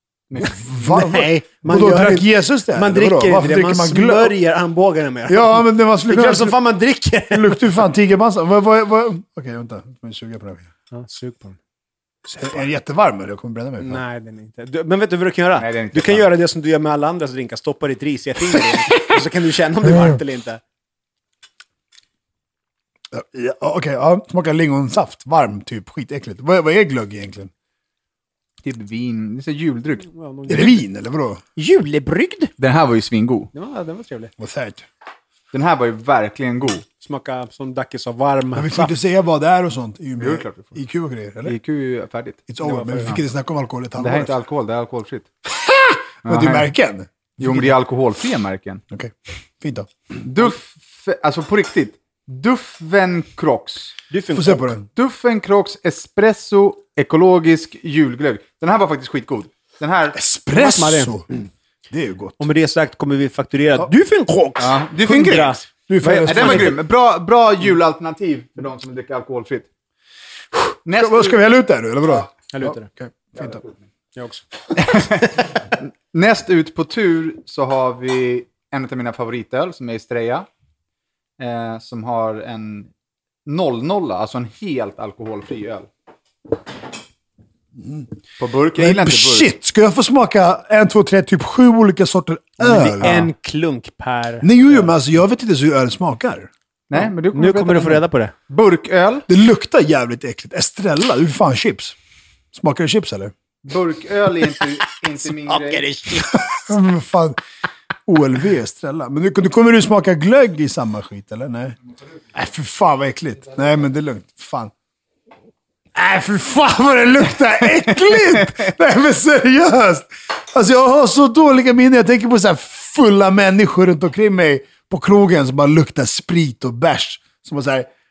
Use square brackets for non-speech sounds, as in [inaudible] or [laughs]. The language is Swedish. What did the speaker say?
Va? Nej, Man man då gör drack inte- Jesus det här, Man eller vadå? dricker Varför inte det, man, glögg? smörjer armbågarna med. Ja, men det var det är klart som slut. fan man dricker. [laughs] Det luktar ju fan tigermassa. Vad- vad- vad- Okej, vänta. Jag kommer suga på den. här. Ja, sug på den. Är den jättevarm eller? Jag kommer bränna mig. fan. Nej, den är inte. Du, men vet du vad du kan göra? Nej, den är inte du kan fan. göra det som du gör med alla andras drinkar, stoppa ditt risiga finger i och så kan du känna om det är varmt eller inte. Ja, Okej, ja, smakar lingonsaft. Varm typ. Skitäckligt. Vad, vad är glögg egentligen? Typ vin, det är så juldryck. Är det vin eller vadå? Julebryggd! Den här var ju svingod. Ja, den var trevlig. Vad säkert. Den här var ju verkligen god. Smaka, som Dacke sa, varm Men vi får saft. inte säga vad det är och sånt. I och med Jo, det är klart vi får. IQ och grejer, eller? IQ är ju färdigt. It's over, men vi fick inte snacka om alkohol i ett Det här halvår. är inte efter. alkohol, det här är alkoholfritt. Men det är märken. Jo, men det är alkoholfria märken. Okej, fint då. Duff, alltså på riktigt. Duffenkrox. Du får Får se på den. Duffenkrox espresso ekologisk julglögg. Den här var faktiskt skitgod. Den här... Espresso! Det är ju gott. Och med det sagt kommer vi fakturera att du får en chock! Ja, du får en Hundra. grymt. Du är fan- Ja, den var grym. Bra, bra julalternativ för de som dricker alkoholfritt. Näst, Vad ska vi hälla ut där nu, eller vadå? Jag lutar det. Okej, fint då. Jag också. näst ut på tur så har vi en av mina favoritöl som är Estrella. Eh, som har en 00, alltså en helt alkoholfri öl. På burk. Jag gillar Men inte burk. shit, ska jag få smaka en, två, tre, typ sju olika sorter öl? Det är en klunk per... Nej, jo, jo, men alltså jag vet inte ens hur öl smakar. Nej, men du kommer Nu veta kommer du det få reda på det. Burköl. Det luktar jävligt äckligt. Estrella, det är för fan chips. Smakar det chips eller? Burköl är inte, inte min grej. Ja, [laughs] men vad fan. OLV Estrella. Men nu, nu kommer du smaka glögg i samma skit, eller? Nej. Nej, för fan vad äckligt. Nej, men det är lugnt. Fan. Nej, för fan vad det luktar [laughs] äckligt! Nej, men seriöst! Alltså jag har så dåliga minnen. Jag tänker på så här fulla människor runt omkring mig på krogen som bara luktar sprit och bärs. Som var så här...